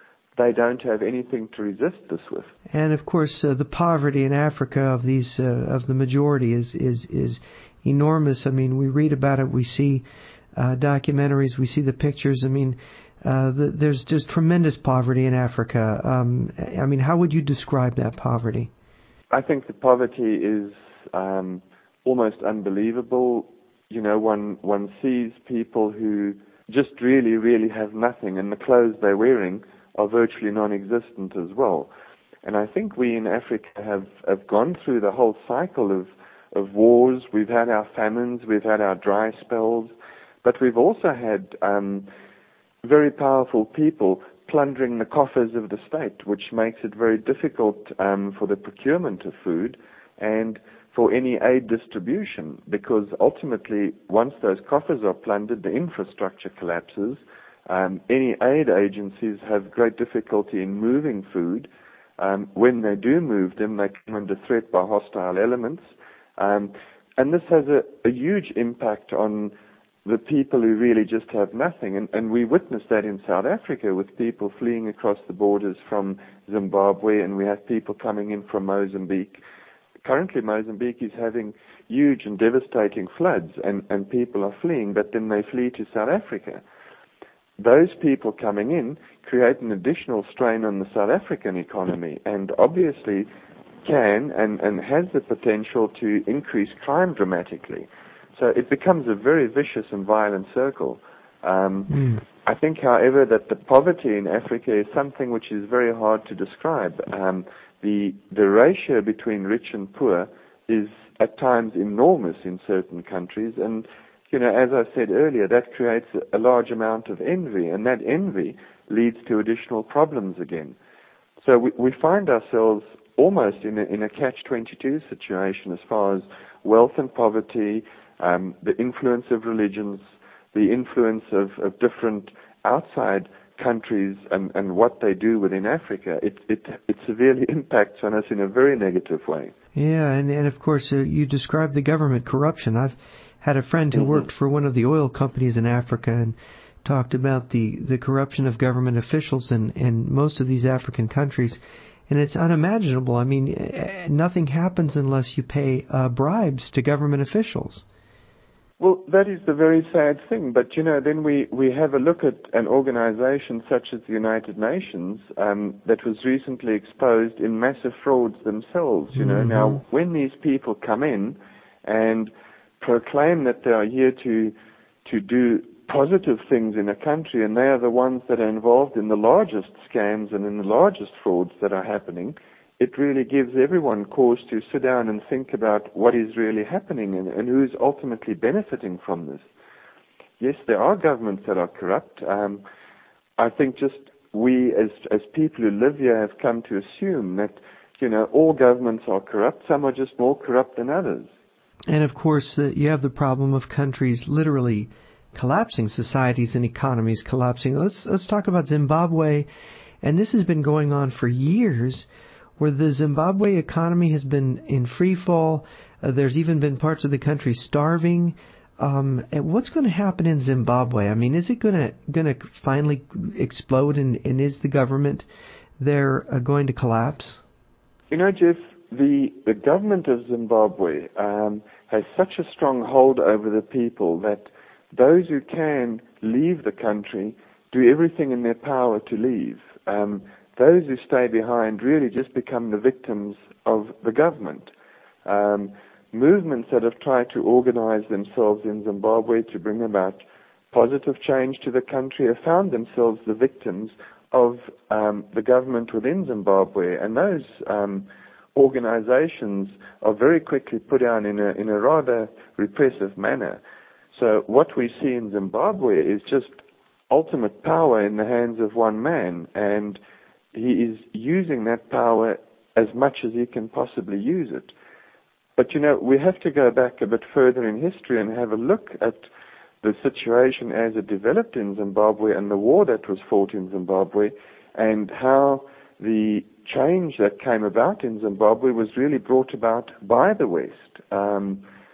they don't have anything to resist this with. And of course, uh, the poverty in Africa of these uh, of the majority is is is enormous. I mean, we read about it, we see uh, documentaries, we see the pictures. I mean, uh, the, there's just tremendous poverty in Africa. Um, I mean, how would you describe that poverty? I think the poverty is um, almost unbelievable. You know, one one sees people who just really, really have nothing, and the clothes they're wearing are virtually non-existent as well. And I think we in Africa have, have gone through the whole cycle of, of wars. We've had our famines, we've had our dry spells, but we've also had um, very powerful people plundering the coffers of the state, which makes it very difficult um, for the procurement of food and for any aid distribution, because ultimately, once those coffers are plundered, the infrastructure collapses, um, any aid agencies have great difficulty in moving food. Um, when they do move them, they come under threat by hostile elements. Um, and this has a, a, huge impact on the people who really just have nothing. And, and we witnessed that in South Africa with people fleeing across the borders from Zimbabwe, and we have people coming in from Mozambique. Currently, Mozambique is having huge and devastating floods, and, and people are fleeing, but then they flee to South Africa those people coming in create an additional strain on the South African economy and obviously can and, and has the potential to increase crime dramatically. So it becomes a very vicious and violent circle. Um, mm. I think, however, that the poverty in Africa is something which is very hard to describe. Um, the ratio between rich and poor is at times enormous in certain countries, and you know, as I said earlier, that creates a large amount of envy, and that envy leads to additional problems again. So we, we find ourselves almost in a, in a catch-22 situation as far as wealth and poverty, um, the influence of religions, the influence of different outside countries and, and what they do within Africa, it, it, it severely impacts on us in a very negative way. Yeah, and, and of course, uh, you described the government corruption. I've had a friend who mm-hmm. worked for one of the oil companies in Africa and talked about the, the corruption of government officials in, in most of these African countries. And it's unimaginable. I mean, eh, nothing happens unless you pay uh, bribes to government officials. Well, that is the very sad thing. But you know, then we, we have a look at an organization such as the United Nations um, that was recently exposed in massive frauds themselves. You know, mm-hmm. now when these people come in and proclaim that they are here to to do positive things in a country, and they are the ones that are involved in the largest scams and in the largest frauds that are happening. It really gives everyone cause to sit down and think about what is really happening and, and who's ultimately benefiting from this. Yes, there are governments that are corrupt. Um, I think just we, as as people who live here, have come to assume that you know all governments are corrupt. Some are just more corrupt than others. And of course, uh, you have the problem of countries literally collapsing, societies and economies collapsing. Let's let's talk about Zimbabwe, and this has been going on for years, where the Zimbabwe economy has been in free fall. Uh, there's even been parts of the country starving. Um, what's going to happen in Zimbabwe? I mean, is it going to going to finally explode, and, and is the government there uh, going to collapse? You know, Jeff, the, the government of Zimbabwe um, has such a strong hold over the people that those who can leave the country do everything in their power to leave. Um, those who stay behind really just become the victims of the government. Um, movements that have tried to organize themselves in Zimbabwe to bring about positive change to the country have found themselves the victims of um, the government within Zimbabwe, and those um, organizations are very quickly put down in a in a rather repressive manner. So what we see in Zimbabwe is just ultimate power in the hands of one man, and he is using that power as much as he can possibly use it. But you know, we have to go back a bit further in history and have a look at the situation as it developed in Zimbabwe and the war that was fought in Zimbabwe and how the change that came about in Zimbabwe was really brought about by the West. Um,